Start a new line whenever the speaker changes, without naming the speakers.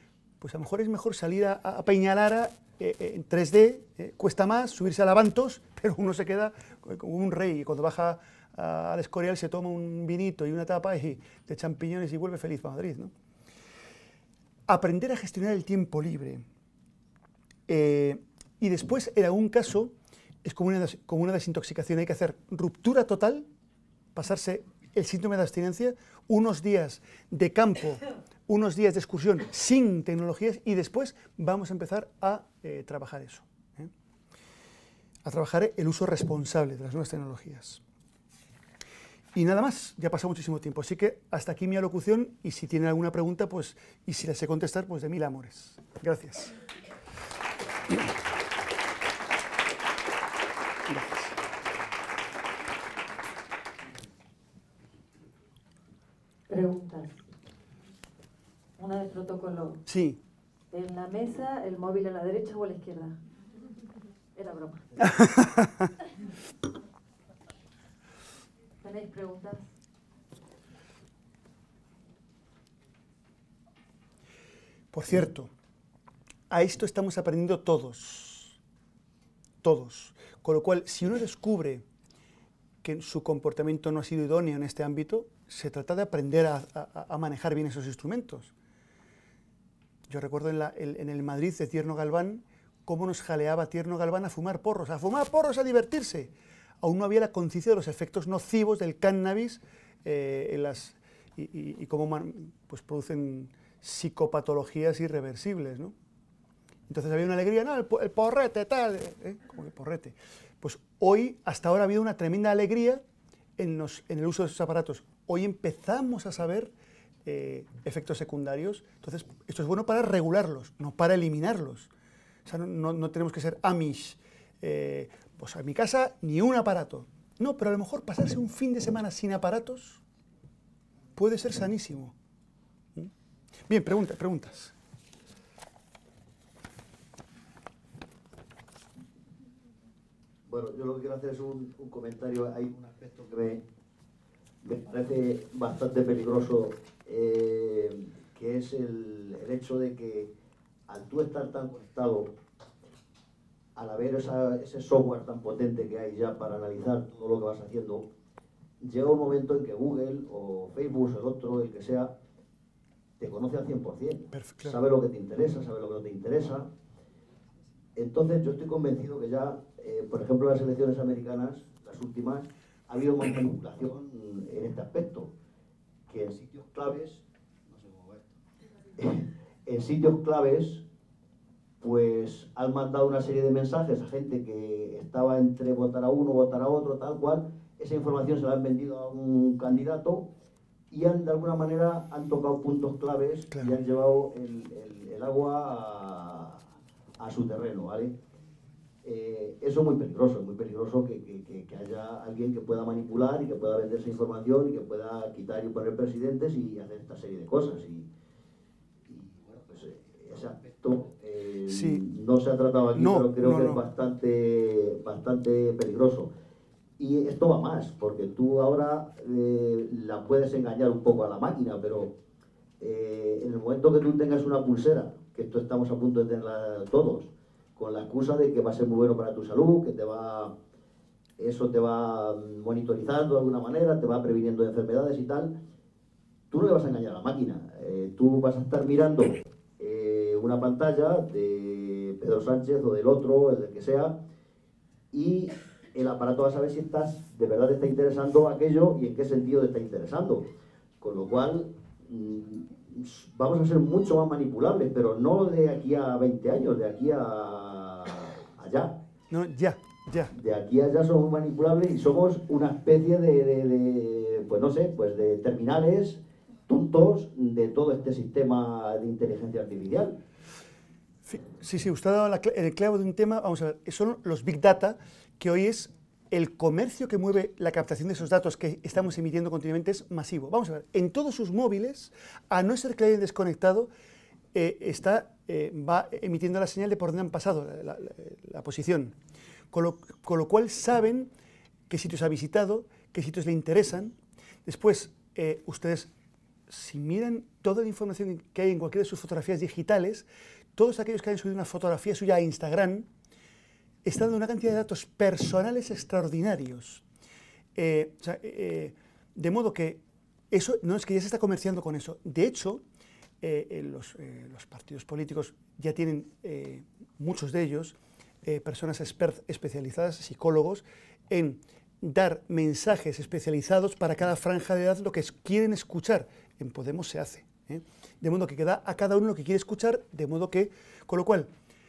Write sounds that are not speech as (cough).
Pues a lo mejor es mejor salir a Peñalara eh, eh, en 3D, eh, cuesta más subirse a Lavantos, (laughs) pero uno se queda como un rey y cuando baja al Escorial se toma un vinito y una tapa de champiñones y vuelve feliz para Madrid. ¿no? Aprender a gestionar el tiempo libre. y después, en algún caso, es como una, como una desintoxicación. Hay que hacer ruptura total, pasarse el síntoma de abstinencia, unos días de campo, unos días de excursión sin tecnologías y después vamos a empezar a eh, trabajar eso. ¿eh? A trabajar el uso responsable de las nuevas tecnologías. Y nada más, ya pasado muchísimo tiempo. Así que hasta aquí mi alocución y si tienen alguna pregunta, pues, y si la sé contestar, pues de mil amores. Gracias.
Preguntas. Una de protocolo.
Sí.
¿En la mesa el móvil a la derecha o a la izquierda? Era broma. (laughs) ¿Tenéis preguntas?
Por cierto, a esto estamos aprendiendo todos. Todos. Con lo cual, si uno descubre que su comportamiento no ha sido idóneo en este ámbito, se trata de aprender a, manejar bien esos instrumentos. Yo recuerdo en, el Madrid de Tierno Galván cómo nos jaleaba Tierno Galván a fumar porros, a fumar porros, a divertirse. Aún no había la conciencia de los efectos nocivos del cannabis eh, en y, cómo pues, producen psicopatologías irreversibles. ¿no? Entonces había una alegría, no, el, porrete, tal, ¿eh? como que porrete. Pues hoy, hasta ahora, ha habido una tremenda alegría en, en el uso de esos aparatos hoy empezamos a saber eh, efectos secundarios. Entonces, esto es bueno para regularlos, no para eliminarlos. O sea, no, tenemos que ser amish. Eh, pues a mi casa ni un aparato. No, pero a lo mejor pasarse un fin de semana sin aparatos puede ser sanísimo. ¿Mm? Bien, preguntas, preguntas.
Bueno, yo lo que quiero hacer es un, un comentario. Hay un aspecto que me, me parece bastante peligroso, eh, que es el, hecho de que al tú estar tan conectado, al haber ese software tan potente que hay ya para analizar todo lo que vas haciendo, llega un momento en que Google o Facebook, el otro, el que sea, te conoce al 100%, sabe lo que te interesa, sabe lo que no te interesa. Entonces yo estoy convencido que ya, eh, por ejemplo, las elecciones americanas, las últimas, ha habido más manipulación en este aspecto, que en sitios claves, no sé cómo (laughs) en sitios claves, pues han mandado una serie de mensajes a gente que estaba entre votar a uno, votar a otro, tal cual, esa información se la han vendido a un candidato y han, de alguna manera han tocado puntos claves y han llevado el, agua a, a, su terreno, ¿vale? Eh, eso es muy peligroso, es muy peligroso que, haya alguien que pueda manipular y que pueda vender esa información y que pueda quitar y poner presidentes y hacer esta serie de cosas. Y, bueno, pues eh, ese aspecto eh, no se ha tratado aquí, pero creo que es bastante, bastante peligroso. Y esto va más, porque tú ahora la puedes engañar un poco a la máquina, pero en el momento que tú tengas una pulsera, que esto estamos a punto de tenerla todos, con la excusa de que va a ser muy bueno para tu salud, que te va, eso te va monitorizando de alguna manera, te va previniendo enfermedades y tal, tú no le vas a engañar a la máquina. Eh, tú vas a estar mirando eh, una pantalla de Pedro Sánchez o del otro, el del que sea, y el aparato va a saber si estás, de verdad te está interesando aquello y en qué sentido te está interesando. Con lo cual, mm, vamos a ser mucho más manipulables, pero no de aquí a 20 años, de aquí a ya.
No, ya, ya.
De aquí a allá somos manipulables y somos una especie de, pues no sé, pues de terminales tontos de todo este sistema de inteligencia artificial.
Sí, sí, usted ha dado el clavo de un tema, vamos a ver, son los Big Data, que hoy es el comercio que mueve la captación de esos datos que estamos emitiendo continuamente es masivo. Vamos a ver, en todos sus móviles, a no ser que hayan desconectado, eh, está, eh, va emitiendo la señal de por dónde han pasado, la, posición. con lo, cual saben qué sitios ha visitado, qué sitios le interesan. Después, eh, ustedes, si miran toda la información que hay en cualquiera de sus fotografías digitales, todos aquellos que hayan subido una fotografía suya a Instagram, están dando una cantidad de datos personales extraordinarios. De modo que eso no es que ya se está comerciando con eso. De hecho, los, los, partidos políticos ya tienen, muchos de ellos, eh, personas especializadas, psicólogos, en dar mensajes especializados para cada franja de edad lo que quieren escuchar. En Podemos se hace. ¿eh? De modo que queda a cada uno lo que quiere escuchar, de modo que, con lo cual,